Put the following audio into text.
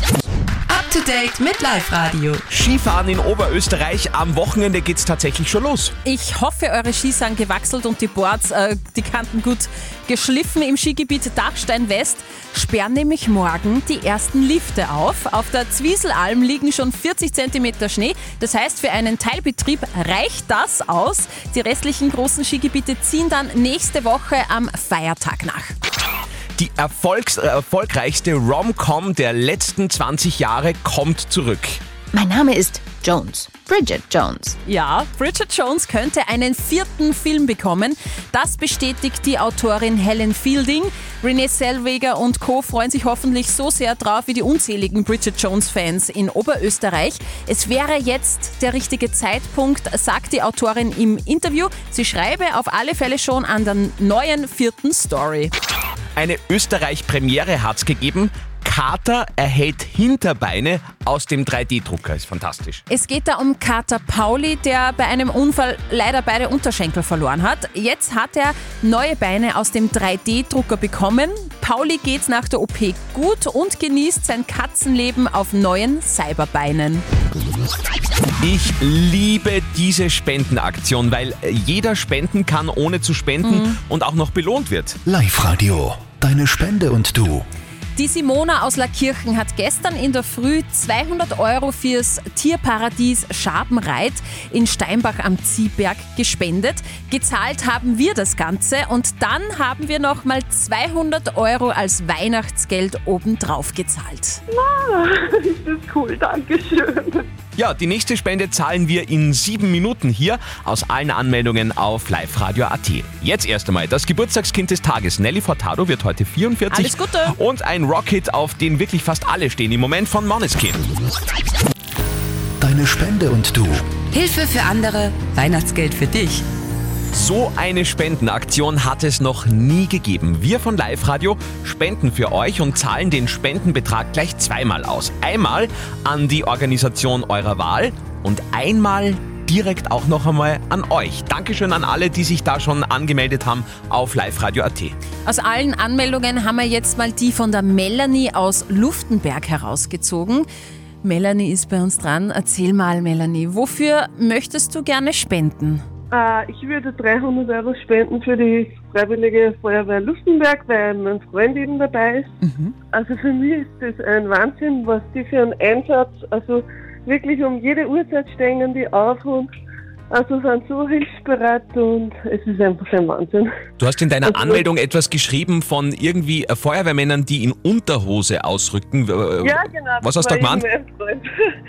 To date mit Live Radio. Skifahren in Oberösterreich. Am Wochenende geht's tatsächlich schon los. Ich hoffe, eure Skis sind gewachselt und die Boards, äh, die Kanten gut geschliffen. Im Skigebiet Dachstein West sperren nämlich morgen die ersten Lifte auf. Auf der Zwieselalm liegen schon 40 cm Schnee. Das heißt, für einen Teilbetrieb reicht das aus. Die restlichen großen Skigebiete ziehen dann nächste Woche am Feiertag nach. Die Erfolgs äh, erfolgreichste Rom-Com der letzten 20 Jahre kommt zurück. Mein Name ist Jones. Bridget Jones. Ja, Bridget Jones könnte einen vierten Film bekommen. Das bestätigt die Autorin Helen Fielding. Renee Zellweger und Co. freuen sich hoffentlich so sehr drauf wie die unzähligen Bridget Jones-Fans in Oberösterreich. Es wäre jetzt der richtige Zeitpunkt, sagt die Autorin im Interview. Sie schreibe auf alle Fälle schon an der neuen vierten Story. Eine Österreich-Premiere hat's gegeben. Kater erhält Hinterbeine aus dem 3D-Drucker. Ist fantastisch. Es geht da um Kater Pauli, der bei einem Unfall leider beide Unterschenkel verloren hat. Jetzt hat er neue Beine aus dem 3D-Drucker bekommen. Pauli geht's nach der OP gut und genießt sein Katzenleben auf neuen Cyberbeinen. Ich liebe diese Spendenaktion, weil jeder spenden kann, ohne zu spenden und auch noch belohnt wird. Live-Radio. Deine Spende und du. Die Simona aus Lackirchen hat gestern in der Früh 200 Euro fürs Tierparadies Schabenreit in Steinbach am Ziehberg gespendet. Gezahlt haben wir das Ganze und dann haben wir nochmal 200 Euro als Weihnachtsgeld obendrauf gezahlt. ist das cool, danke schön. Ja, die nächste Spende zahlen wir in sieben Minuten hier aus allen Anmeldungen auf liveradio.at. Jetzt erst einmal das Geburtstagskind des Tages. Nelly Furtado wird heute 44. Alles Gute. Und ein Rocket, auf den wirklich fast alle stehen im Moment von Måneskin. Deine Spende und du. Hilfe für andere, Weihnachtsgeld für dich. So eine Spendenaktion hat es noch nie gegeben. Wir von Live Radio spenden für euch und zahlen den Spendenbetrag gleich zweimal aus. Einmal an die Organisation eurer Wahl und einmal direkt auch noch einmal an euch. Dankeschön an alle, die sich da schon angemeldet haben auf liveradio.at. Aus allen Anmeldungen haben wir jetzt mal die von der Melanie aus Luftenberg herausgezogen. Melanie ist bei uns dran. Erzähl mal, Melanie, wofür möchtest du gerne spenden? Äh, ich würde 300 Euro spenden für die Freiwillige Feuerwehr Lustenberg, weil mein Freund eben dabei ist. Also für mich ist das ein Wahnsinn, was die für einen Einsatz, also wirklich um jede Uhrzeit stehen die auf und also sind so hilfsbereit und es ist einfach ein Wahnsinn. Du hast in deiner Also- Anmeldung etwas geschrieben von irgendwie Feuerwehrmännern, die in Unterhose ausrücken. Äh, Ja, genau. Was hast du da gemeint?